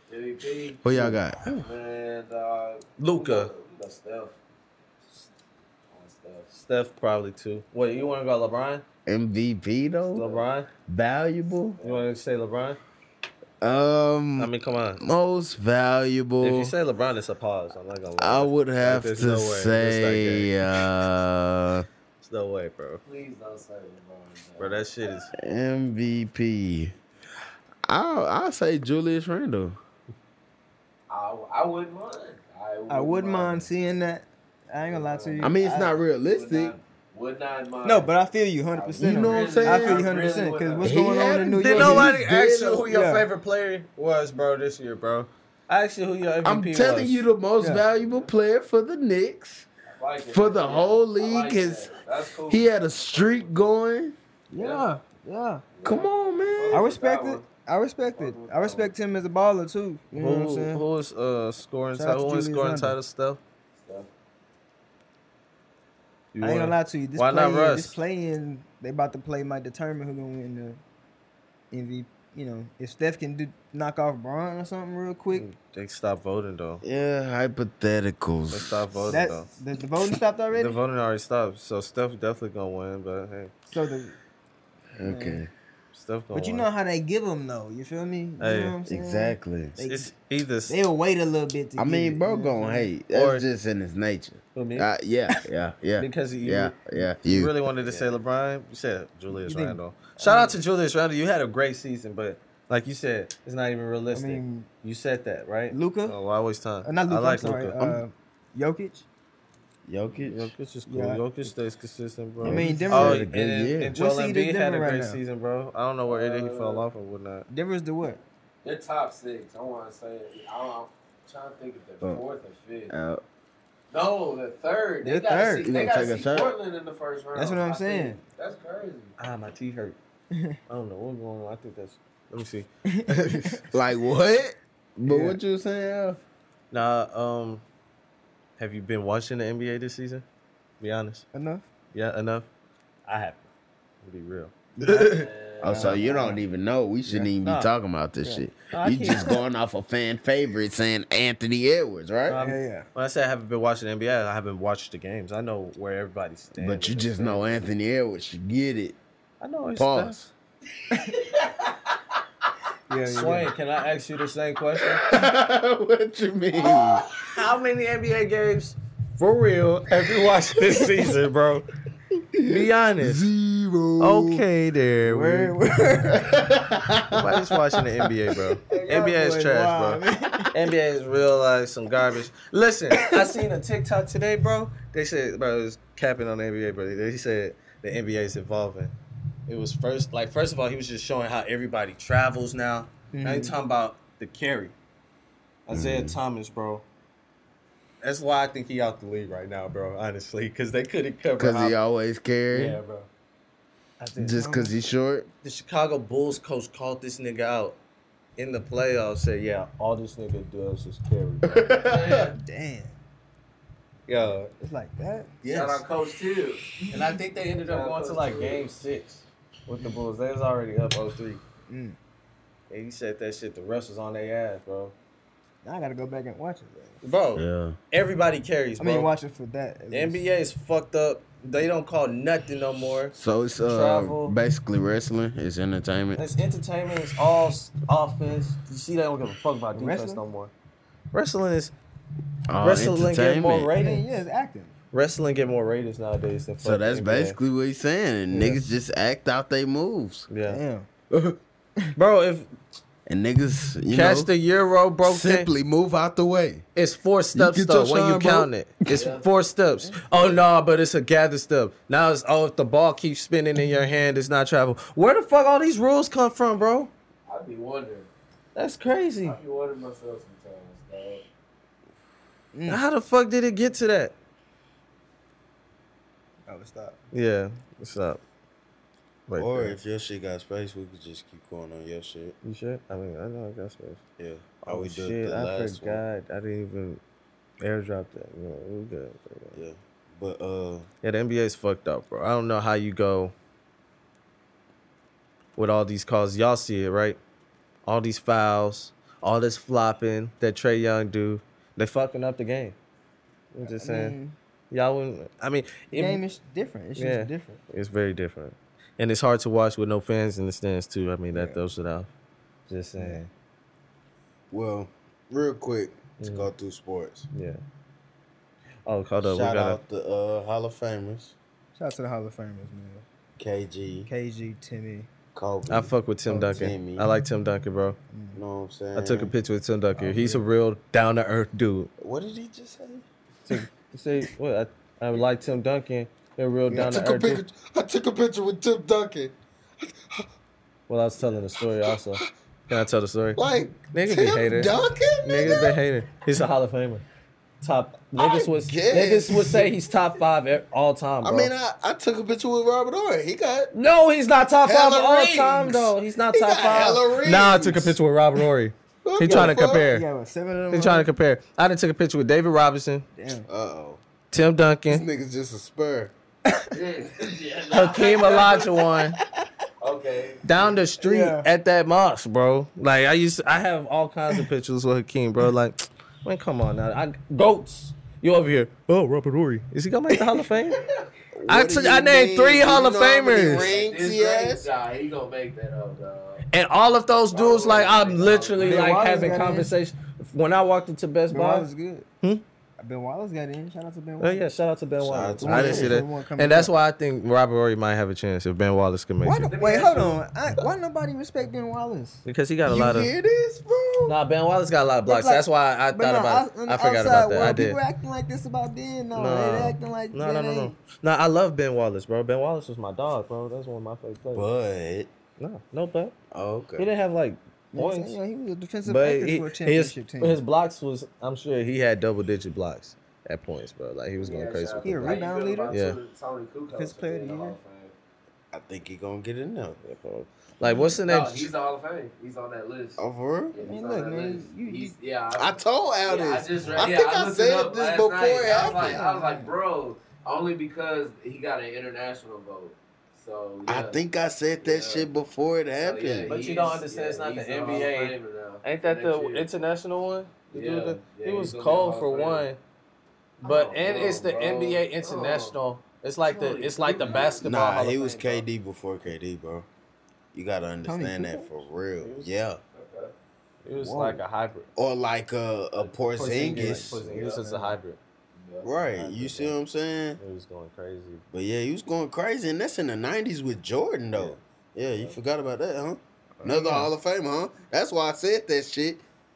MVP. Who y'all got? Man, uh, Luca. we got Steph. Steph probably too. Wait, you wanna go LeBron? MVP though. LeBron. Valuable. You wanna say LeBron? Um. I mean, come on. Most valuable. If you say LeBron, it's a pause. I'm not gonna lie. I would Like, have there's to no way. It's like say uh, that. There's no way, bro. Please don't say LeBron. Bro, that shit is MVP. I'll I'll say Julius Randle. I, I wouldn't mind. I, I wouldn't mind seeing that. I ain't gonna lie to you. I mean, it's not realistic. Would not mind. No, but I feel you 100. percent You know what I'm saying? I feel you 100 percent because what's He going on in hadn't New York? been Did Yo, nobody he's ask dead you who your Yeah. favorite player was, bro, this year, bro? I asked you who your MVP I'm was. telling you, the most valuable player for the Knicks, for the whole league, is he had a streak going. Yeah, yeah. Come on, man. I respect it. I respect it. I respect him as a baller too. You know what I'm Who- saying? Who is uh, scoring Shout out title? to Who is Julius scoring Randle. title stuff? I ain't gonna lie to you. This Why play not Russ? This play-in, they about to play might determine who gonna win the MVP. You know, if Steph can do knock off Braun or something real quick, They stopped voting though. Yeah, hypotheticals. They stopped voting that though. the, the voting stopped already. The voting already stopped, so Steph definitely gonna win. But hey, so the Okay. Steph gonna. but you win. know how they give them though. You feel me? You Hey, know what I'm saying? exactly. They, it's either they'll wait a little bit. To I give mean, it, bro, you know what I'm going saying? hate. That's Or- just in his nature. Who, me? Uh, yeah, yeah, yeah. because you, yeah, yeah. you, You really wanted to say LeBron. You said Julius You didn't- Randle. Shout out to Julius Randle. You had a great season, but like you said, it's not even realistic. mean, you said that right, Luka? Oh, I waste time. Uh, not Luka. I like I'm sorry. Luka. Uh, Jokic. Jokic. Jokic is cool. Yeah. Jokic stays consistent, bro. I mean, Denver- Oh, Had a and, good year. and What Joel seed is Embiid had Denver a right great now? season, bro. I don't know where either he fell off or whatnot. Denver's the what? They're top six. I want to say. I don't, I'm trying to think if they're Oh. fourth or fifth. Uh, No, the third. They They're gotta third. See, You they gonna got take to a see shot. Portland in the first round. That's what I'm I think. saying. That's crazy. Ah, my teeth hurt. I don't know what's going on. I think that's. Let me see. like what? But Yeah. what you saying? Al? Nah, um, have you been watching the NBA this season? Be honest. Enough. Yeah, enough. I haven't. To be real. Oh, so you don't even know. We shouldn't even be Nah. talking about this shit. Nah, I you can't. just going off a fan favorite saying Anthony Edwards, right? Um, Yeah, yeah. When I say I haven't been watching the NBA, I haven't watched the games. I know where everybody stands. but you just know Anthony Edwards should get it. I know it's Pause. Yeah, yeah, Swain, can I ask you the same question? what you mean? How many NBA games for real have you watched this season, bro? Be honest. Zero. Okay, there. Where, Where, where, Nobody's watching the NBA, bro. y'all NBA is boys trash, wild, bro. NBA is real like some garbage. Listen, I seen a TikTok today, bro. They said, bro, it was capping on the NBA, bro. They said the NBA is evolving. It was first, like, first of all, he was just showing how everybody travels now. I ain't talking about the carry. Isaiah Thomas, bro. That's why I think he out the league right now, bro. Honestly, because they couldn't cover. Because he how- always carry. yeah, bro. Isaiah Just Thomas because he's short. the Chicago Bulls coach called this nigga out in the playoffs. Said, "Yeah, all this nigga does is carry." bro." damn. Yo, It's like that. Shout out Coach Till. and I think they ended up going to like Game Six with the Bulls. They was already up 0-3. Mm. And he said that shit. The rest was on their ass, bro. Now I gotta go back and watch it. Bro. Bro, Yeah. everybody carries. I Bro. mean, watch it for that. at The least. NBA is fucked up. They don't call nothing no more. So it's uh, Travel. basically wrestling. It's entertainment. It's entertainment. It's all s- offense. You see, they don't give a fuck about defense Wrestling? no more. Wrestling is All wrestling get more Oh, entertainment. I rating. mean, yeah, it's acting. Wrestling get more ratings nowadays than So that's fucking NBA. basically what he's saying. And Yeah. niggas just act out they moves. Yeah. Damn. Bro, if and niggas you Catch know, the Euro, bro. Simply move out the way. It's four steps get though your when you shine, bro. count it. It's four steps. Oh no, but it's a gather step. Now it's oh if the ball keeps spinning in your hand, it's not travel. Where the fuck all these rules come from, bro? I be wondering. That's crazy. I be wondering myself sometimes, dog. How the fuck did it get to that? Oh, stop. Yeah, what's up? Right or there. if your shit got space, we could just keep going on your shit. You sure? I mean, I know I got space. Yeah. How Oh we did shit! the I last forgot. one. I didn't even airdrop that. You know, we good. Yeah, but uh, yeah, the NBA's fucked up, bro. I don't know how you go with all these calls. Y'all see it, right? All these fouls, all this flopping that Trey Young do. They fucking up the game. I'm just I saying. mean- y'all wouldn't. I mean, The game is different. It's just different. It's very different, and it's hard to watch with no fans in the stands too. I mean, that throws it out. Just saying. Well, real quick to Mm. go through sports. Yeah. Oh, hold Shout up. we gotta, out the uh, Hall of Famers, Shout out to the Hall of Famers, man. KG, KG, Timmy. Kobe. I fuck with Tim Oh, Duncan. Timmy. I like Tim Duncan, bro. You know what I'm saying? I took a picture with Tim Duncan. He's a real down to earth dude. What did he just say? See, what I, I like Tim Duncan. They're real I down took to a earth. dude. picture. I took a picture with Tim Duncan. Well, I was telling the story also. Can I tell the story? Like nigga Tim be hating. Duncan, nigga be hating. He's a Hall of Famer. Top niggas was guess. niggas would say he's top five e- all time. I Bro. mean, I, I took a picture with Robert Ory. He got no, he's not top five of all time though. He's not top got hella five. rings. Nah, I took a picture with Robert Ory. he trying to compare. Yeah, what, seven of them. He trying to compare. I done took a picture with David Robinson, Damn. Uh oh, Tim this Duncan, nigga's just a spur. Hakeem Olajuwon. Okay. down the street at that mosque, bro. Like I used, I have all kinds of pictures with Hakeem, bro. Like, man, come on now, I goats. You over here? Oh, Robert Ory. Is he gonna make the Hall of Fame? I What do took- I you named mean? three You Hall of know how many Famers. rings It's he has? rings, dog. He gonna make that up, dog. and all of those dudes, like I'm literally Man, like Wallace having got in. conversation. When I walked into Best Ben Buy, Wallace good. Hmm? Ben Wallace got in. Shout out to Ben oh Wallace. yeah, shout out to Ben Wallace. to I Ben didn't see Wallace. The one that, coming and that's up. why I think Robert Ory might have a chance if Ben Wallace can make Why it. do, wait, hold on. I, why nobody respect Ben Wallace? Because he got a You lot of. hear this, bro? Nah, Ben Wallace got a lot of blocks. It's like- That's why I but thought no, about. out- in it. the I forgot outside about that. world, I did. People acting like this about Ben. No, Nah. they acting like no, Ben no, no, ain't. no, no. I love Ben Wallace, bro. Ben Wallace was my dog, bro. That's one of my favorite players. But oh, no, no, but okay, he didn't have like That's- points, yeah, he was a defensive but anchor he, for a his, championship team. his blocks was. I'm sure he had double digit blocks at points, bro. Like he was going Yeah, crazy. shout out to with the Mike. blocks. rebound How you feel leader? about Tony Kukoc Defensive player of the being year? Hall of Fame? I think he gonna get in now. Like what's the name? No, he's the Hall of Fame. He's on that list. Oh, for real? Yeah, he's Man, on look, that man, list. you- He's- yeah, I told Al yeah, this. I, just read, I yeah, think I looked said it up this last before night. it I was, like, happened. I was like, bro, only because he got an international vote. So yeah. I think I said that shit before it happened. So, yeah, But he you don't is- understand, it's yeah, not the he's a Hall of NBA. Famer now. Ain't that Next the year. international one? The dude Yeah, that- yeah, he he's was gonna be cold Hall for of Fame. one, but Oh, and it's the bro. NBA international. It's like the it's like the basketball. Nah, Hall of he Fame, was bro. KD before KD, bro. You gotta understand that for real. yeah. It was Whoa. like a hybrid. Or like a, a Porzingis. Porzingis is a hybrid. Right. You see what I'm saying? It was going crazy. But yeah, he was going crazy. And that's in the 90s with Jordan, though. Yeah, Oh, you forgot about that, huh? Another Hall of Fame, huh? That's why I said that shit.